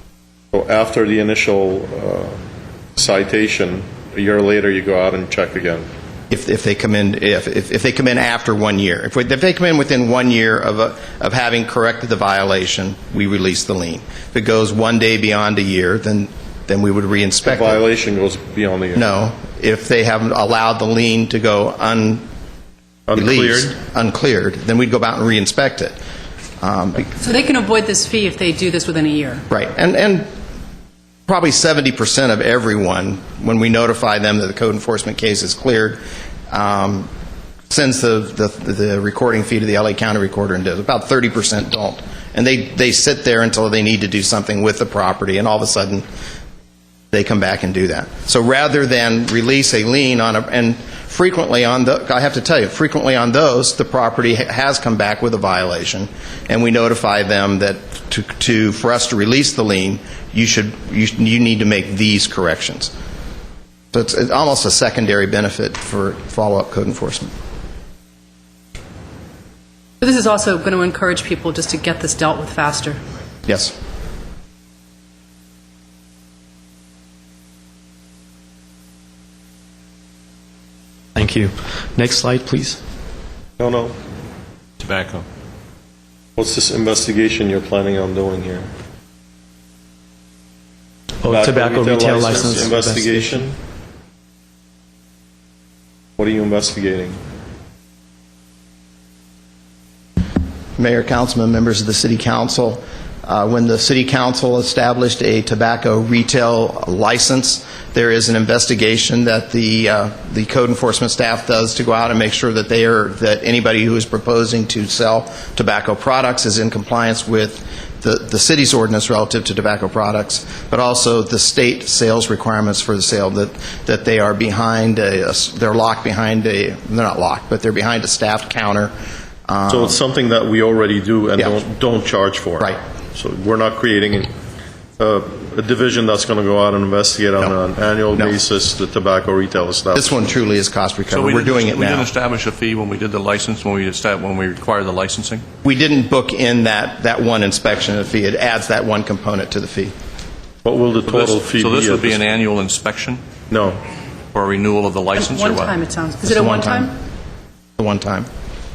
So after the initial uh, citation, a year later, you go out and check again. If, if they come in, if, if if they come in after one year. If, we- if they come in within one year of, a- of having corrected the violation, we release the lien. If it goes one day beyond a year, then, then we would reinspect it. Violation goes beyond the year. No, if they haven't allowed the lien to go un- released, uncleared, then we'd go out and reinspect it. Um, be- So they can avoid this fee if they do this within a year? Right, and, and probably 70% of everyone, when we notify them that the code enforcement case is cleared, um, sends the, the the recording fee to the LA County Recorder and does. About 30% don't. And they, they sit there until they need to do something with the property, and all of a sudden, they come back and do that. So rather than release a lien on a, and frequently on the, I have to tell you, frequently on those, the property ha- has come back with a violation, and we notify them that to, to for us to release the lien, you should, you, sh- you need to make these corrections. So it's, it's almost a secondary benefit for follow-up code enforcement. But this is also going to encourage people just to get this dealt with faster. Yes. Thank you. Next slide, please. No, no. Tobacco. What's this investigation you're planning on doing here? Oh, tobacco retail license. Investigation? What are you Um, investigating? Mayor, councilmen, members of the city council. Uh, When the city council established a tobacco retail license, there is an investigation that the uh, the code enforcement staff does to go out and make sure that they are, that anybody who is proposing to sell tobacco products is in compliance with the the city's ordinance relative to tobacco products, but also the state sales requirements for the sale, that that they are behind, a- a s- they're locked behind a, they're not locked, but they're behind a staffed counter. Um, So it's something that we already do and Yeah. don't, don't charge for. Right. So we're not creating a, a division that's going to go out and investigate No. on an annual No. basis the tobacco retail establishment. This one truly is cost So we recovery. We're didn't- doing it We didn't now. establish a fee when we did the license, when we established, when we required the licensing? We didn't book in that, that one inspection of the fee. It adds that one component to the fee. What will the So this- total fee be? So this at would be an this- annual inspection No. or renewal of the license or One what? time, it sounds, is It's it a a one-time. one-time? The one time.